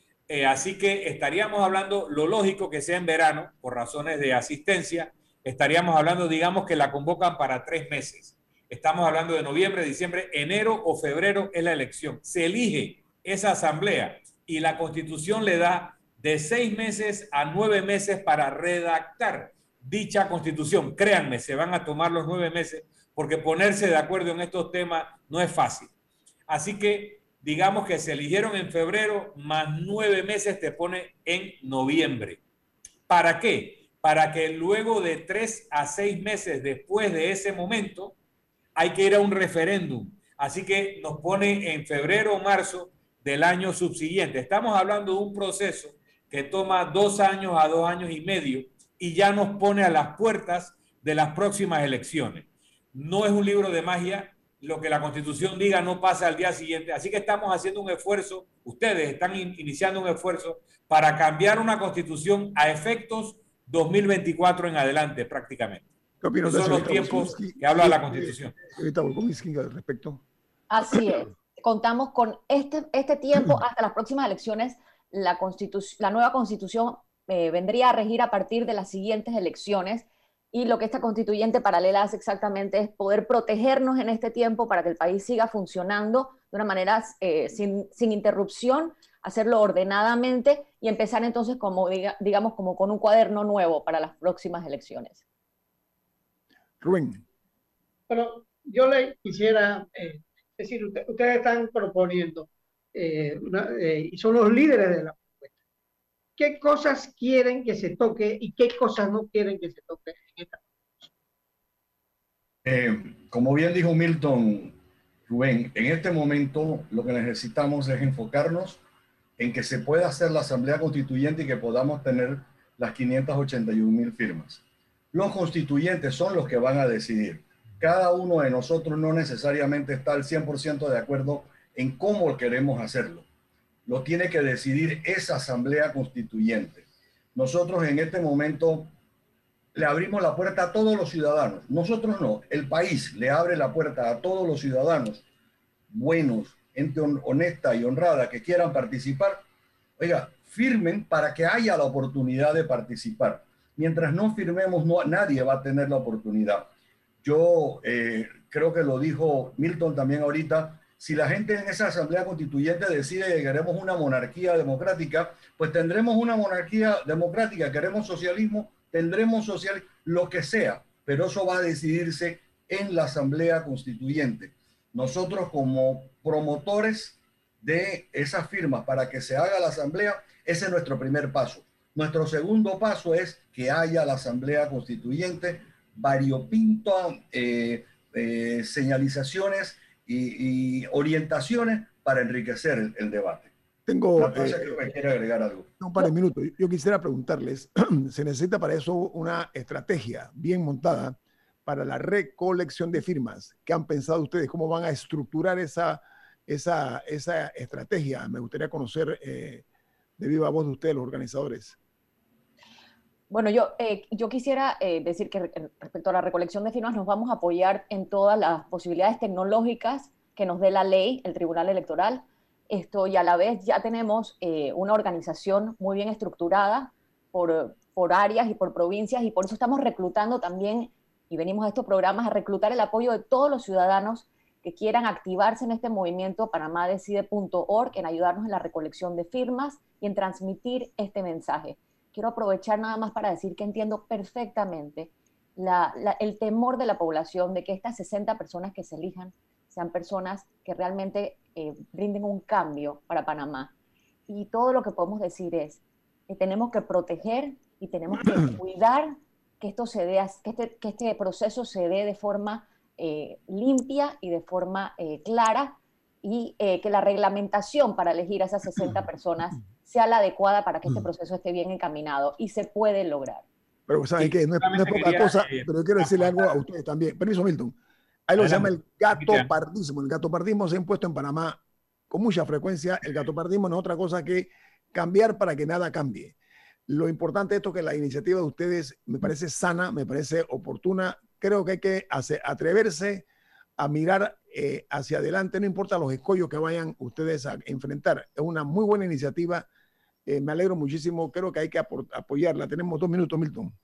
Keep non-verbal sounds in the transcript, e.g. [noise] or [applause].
Eh, así que estaríamos hablando, lo lógico que sea en verano, por razones de asistencia, estaríamos hablando, digamos que la convocan para tres meses. Estamos hablando de noviembre, diciembre, enero o febrero es la elección. Se elige esa asamblea y la constitución le da de seis meses a nueve meses para redactar dicha constitución. Créanme, se van a tomar los nueve meses porque ponerse de acuerdo en estos temas no es fácil. Así que digamos que se eligieron en febrero, más nueve meses te pone en noviembre. ¿Para qué? Para que luego de tres a seis meses después de ese momento hay que ir a un referéndum. Así que nos pone en febrero o marzo del año subsiguiente. Estamos hablando de un proceso que toma dos años a dos años y medio y ya nos pone a las puertas de las próximas elecciones. No es un libro de magia, lo que la constitución diga no pasa al día siguiente. Así que estamos haciendo un esfuerzo, ustedes están iniciando un esfuerzo para cambiar una constitución a efectos 2024 en adelante prácticamente. son los tiempos que habla la Constitución. al respecto. Así es. Contamos con este, este tiempo [clears throat] hasta las próximas elecciones. La, la nueva constitución eh, vendría a regir a partir de las siguientes elecciones y lo que esta constituyente paralela hace exactamente es poder protegernos en este tiempo para que el país siga funcionando de una manera eh, sin, sin, interrupción, hacerlo ordenadamente y empezar entonces como, digamos, como con un cuaderno nuevo para las próximas elecciones. Rubén. Bueno, yo le quisiera eh, decir, ustedes están proponiendo eh, y son los líderes de la qué cosas quieren que se toque y qué cosas no quieren que se toque en esta eh, como bien dijo Milton, Rubén, en este momento lo que necesitamos es enfocarnos en que se pueda hacer la Asamblea Constituyente y que podamos tener las 581 mil firmas. Los constituyentes son los que van a decidir. Cada uno de nosotros no necesariamente está al 100% de acuerdo en cómo queremos hacerlo lo tiene que decidir esa asamblea constituyente. Nosotros en este momento le abrimos la puerta a todos los ciudadanos. Nosotros no, el país le abre la puerta a todos los ciudadanos buenos, gente honesta y honrada que quieran participar. Oiga, firmen para que haya la oportunidad de participar. Mientras no firmemos, no, nadie va a tener la oportunidad. Yo eh, creo que lo dijo Milton también ahorita, si la gente en esa asamblea constituyente decide que queremos una monarquía democrática, pues tendremos una monarquía democrática, queremos socialismo, tendremos social, lo que sea, pero eso va a decidirse en la asamblea constituyente. Nosotros como promotores de esas firmas para que se haga la asamblea, ese es nuestro primer paso. Nuestro segundo paso es que haya la asamblea constituyente, variopinto, eh, eh, señalizaciones y, orientaciones para enriquecer el, debate. Tengo eh, que agregar algo. Un par de minutos. Yo quisiera preguntarles, [clears throat] ¿se necesita para eso una estrategia bien montada para la recolección de firmas? ¿Qué han pensado ustedes? ¿Cómo van a estructurar esa, esa, esa estrategia? Me gustaría conocer eh, de viva voz de ustedes, los organizadores. Bueno, yo, eh, yo quisiera eh, decir que respecto a la recolección de firmas nos vamos a apoyar en todas las posibilidades tecnológicas que nos dé la ley, el Tribunal Electoral. Esto y a la vez ya tenemos eh, una organización muy bien estructurada por, por áreas y por provincias y por eso estamos reclutando también y venimos a estos programas a reclutar el apoyo de todos los ciudadanos que quieran activarse en este movimiento panamadecide.org en ayudarnos en la recolección de firmas y en transmitir este mensaje quiero aprovechar nada más para decir que entiendo perfectamente el temor de la población de que estas 60 personas que se elijan sean personas que realmente eh, brinden un cambio para Panamá. Y todo lo que podemos decir es que tenemos que proteger y tenemos que [clears throat] cuidar que esto se dé, que este, que este proceso se dé de forma eh, limpia y de forma eh, clara y que la reglamentación para elegir a esas 60 [clears throat] personas sea la adecuada para que este mm. proceso esté bien encaminado y se puede lograr. Pero saben que no, es, poca cosa, eh, pero quiero decirle algo a ustedes también. Permiso, Milton. Ahí lo se llama el gato pardismo. El gato pardismo se ha impuesto en Panamá con mucha frecuencia. El gato pardismo no es otra cosa que cambiar para que nada cambie. Lo importante es esto que la iniciativa de ustedes me parece sana, me parece oportuna. Creo que hay que atreverse a mirar eh, hacia adelante, no importa los escollos que vayan ustedes a enfrentar. Es una muy buena iniciativa eh, me alegro muchísimo, creo que hay que apoyarla. Tenemos dos minutos, Milton.